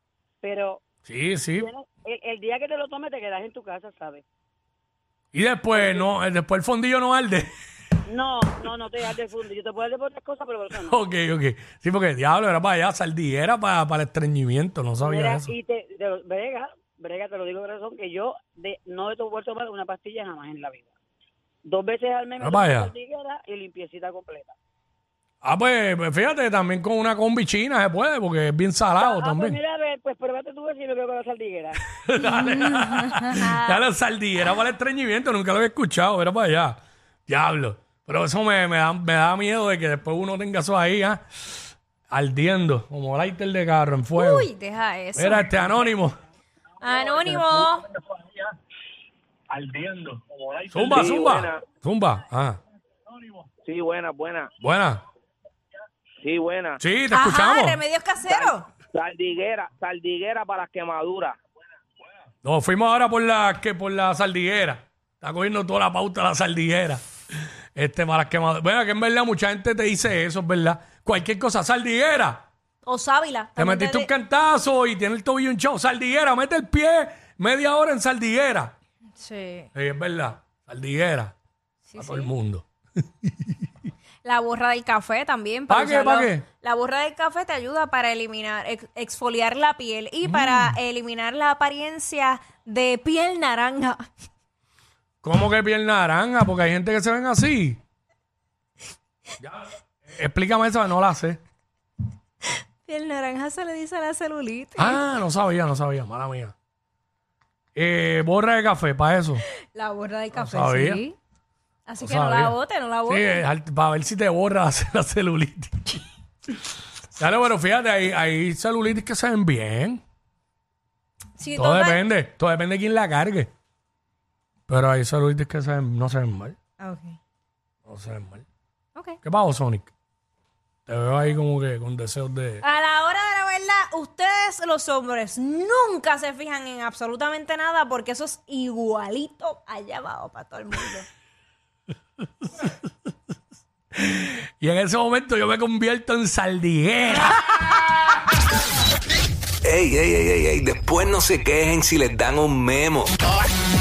Pero Sí, sí. tienes- el, el día que te lo tomes te quedas en tu casa, ¿sabes? Y después, no, eh, después el fondillo no arde. No, no, no te das de fundo. Yo te puedo dar por otras cosas, pero por eso no. ok, ok. Sí, porque diablo, era para allá, saldiguera para, para el estreñimiento, no sabía Mira, eso. y te, te lo- brega, brega, te lo digo de corazón, que yo de, no he to- vuelto a tomar una pastilla jamás en la vida. Dos veces al mes me Ah, tomo una vaya. sardiguera y limpiecita completa. Ah, pues, pues, fíjate, también con una combi china se puede, porque es bien salado Ah, pues Oh, también. mira, a ver, pues pruébate tú si no veo con la sardiguera. Dale. ya la sardillera para el estreñimiento, nunca lo había escuchado, era para allá. Diablo. Pero eso me, me da, me da miedo de que después uno tenga eso ahí, ¿ah? Ardiendo, como lighter de carro en fuego. Uy, deja eso. Mira, este anónimo. Anónimo. ardiendo. Como la hizo. Zumba, Sí, zumba. buena. Zumba. Ah, Sí, buena, buena. buena. Sí, buena. Sí, te Ajá, escuchamos. remedios caseros. Saldiguera, saldiguera para las quemaduras. Nos fuimos ahora por la, que por la sardillera. Está cogiendo toda la pauta la sardillera. Este, para las quemaduras. Bueno, que en verdad mucha gente te dice eso, es verdad. Cualquier cosa, sardillera. O sábila. Te también metiste un de- cantazo y tiene el tobillo hinchado. Saldiguera, mete el pie media hora en saldiguera. Sí, Sí, es verdad. Saldiguera. sí, a sí. todo el mundo. La borra del café también. ¿Pa' para qué, usarlo. pa' qué? La borra del café te ayuda para eliminar, ex- exfoliar la piel y Mm. para eliminar la apariencia de piel naranja. ¿Cómo que piel naranja? Porque hay gente que se ven así. Ya, Explícame eso, no la sé. Piel naranja se le dice a la celulitis. Ah, no sabía, no sabía. Mala mía. Eh, borra de café, para eso. La borra del café, sabía. sí. Así No que no sabía. la bote, no la Sí, bote. es al- para ver si te borra la celulitis. Claro, pero fíjate, hay, hay celulitis que se ven bien. Si Todo tomas- depende, todo depende de quién la cargue. Pero hay saluditos que se ven- no se ven mal. Ah, ok. No se ven mal. Ok. ¿Qué pasó, Sonic? Te veo ahí como que con deseos de. A la hora de la verdad, ustedes los hombres nunca se fijan en absolutamente nada porque eso es igualito allá abajo para todo el mundo. Y en ese momento yo me convierto en saldiguera. Ey, ey, ey, ey, ey, después no se quejen si les dan un memo.